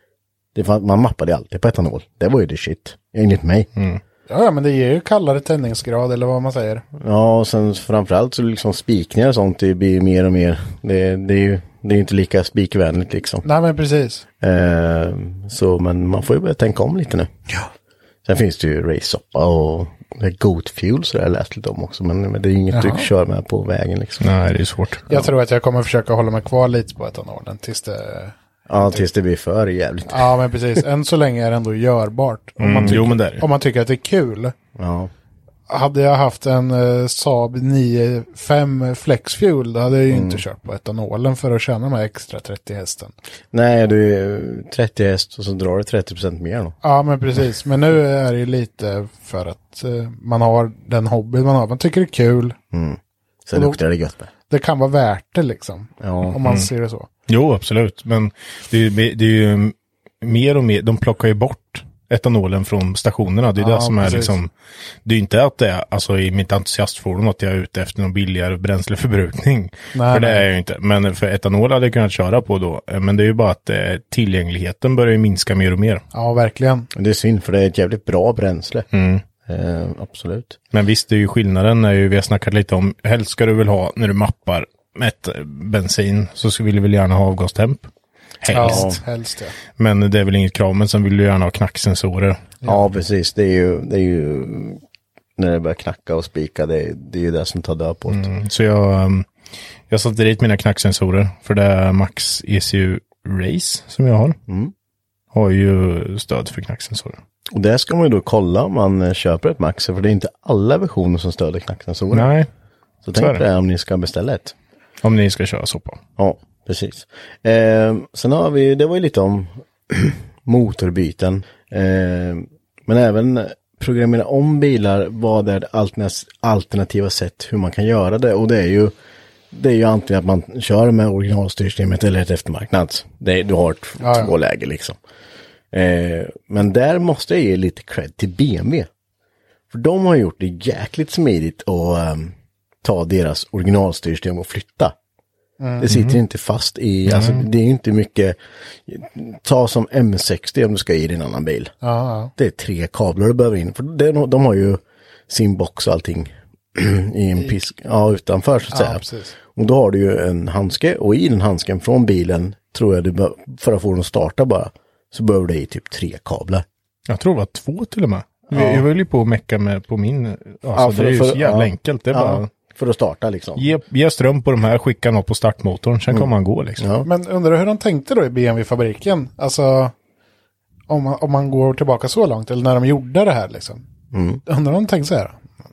det fann, man mappade alltid på etanol. Det var ju det shit, enligt mig. ja, ja, men det ger ju kallare tändningsgrad eller vad man säger. Ja, och sen framförallt så liksom spikningar och sånt det blir ju mer och mer. Det, det är ju det är inte lika spikvänligt liksom. Nej, men precis. Eh, så men man får ju börja tänka om lite nu. Ja. Sen finns det ju race-soppa och det är goat fuel så det har jag läst lite om också. Men, men det är ju inget du kör med på vägen liksom. Nej, det är svårt. Jag tror att jag kommer försöka hålla mig kvar lite på etanolen tills det... Ja, tills det blir för jävligt. Ja, men precis. Än så länge är det ändå görbart. Om man, Mm, tycker, jo, men det är det. om man tycker att det är kul. Ja. Hade jag haft en eh, Saab 9-5 Flexfuel, då hade jag ju Mm. inte kört på etanolen för att tjäna de här extra 30 hästen. Nej, du är 30 häst och så drar du 30 mer då. Ja, men precis. Men nu är det ju lite för att eh, man har den hobby man har. Man tycker det är kul. Sen Och då- luktar det gött med. Det kan vara värt det liksom. Ja. Om Mm. man ser det så. Jo, absolut. Men det är, ju- det är ju mer och mer, de plockar ju bort etanolen från stationerna. Det är Ja, det som precis. är liksom, det är ju inte att det är, alltså i mitt entusiastfordon att jag är ute efter någon billigare bränsleförbrukning. Nej, för det nej. är jag ju inte. Men för etanol hade jag kunnat köra på då. Men det är ju bara att eh, tillgängligheten börjar ju minska mer och mer. Ja, verkligen. Det är synd för det är ett jävligt bra bränsle. Eh, absolut. Men visst, det är ju skillnaden är ju, vi har snackat lite om, helst ska du väl ha när du mappar ett eh, bensin så ska- vill du väl gärna ha avgastemp. Helst. Ja, helst ja. Men det är väl inget krav, men sen vill du gärna ha knacksensorer. Ja, precis. Det är, ju, det är ju när det börjar knacka och spika, det, är- det är ju det som tar död på det. Så jag, ehm, jag satte dit mina knacksensorer, för det är Max ECU Race som jag har. Mm. Har ju stöd för knacksensorer. Och där ska man ju då kolla om man eh, köper ett Max, för det är inte alla versioner som stöder knacksensorer. Nej, så så är tänk det. på det här om ni ska beställa ett. om ni ska köra sopa. Ja, precis. Eh, sen har vi, det var ju lite om motorbyten. Eh, men även programmera om bilar, vad är det alternas- alternativa sätt hur man kan göra det? Och det är ju, det är ju antingen att man kör med originalstyrsystemet eller ett eftermarknads. Det är, du har t- Ja, ja. två läger liksom. Eh, men där måste jag ge lite cred till BMW. För de har gjort det jäkligt smidigt att ehm, ta deras originalstyrsystem och flytta. Mm. Det sitter inte fast i, alltså det är inte mycket, ta som M60 om du ska i din annan bil. Ja, ja. Det är tre kablar du behöver in, för det, är nog- de har ju sin box och allting i en pisk, ja utanför så att Ja, säga. precis. Och då har du ju en handske och i den handsken från bilen tror jag du bör, för att få den att starta bara, så behöver du i typ tre kablar. Jag tror det var två till och med. Jag höll ju på att mecka med på min. Alltså, för- det är ju för- så jävla ja. enkelt. Det är bara Ja, för att starta liksom. ge, ge ström på de här, skicka något på startmotorn, sen kommer han gå liksom. Mm. Ja. Men undrar hur de tänkte då i BMW-fabriken? Alltså, om man, om man går tillbaka så långt, eller när de gjorde det här liksom. Mm. Undrar om de tänkte så här.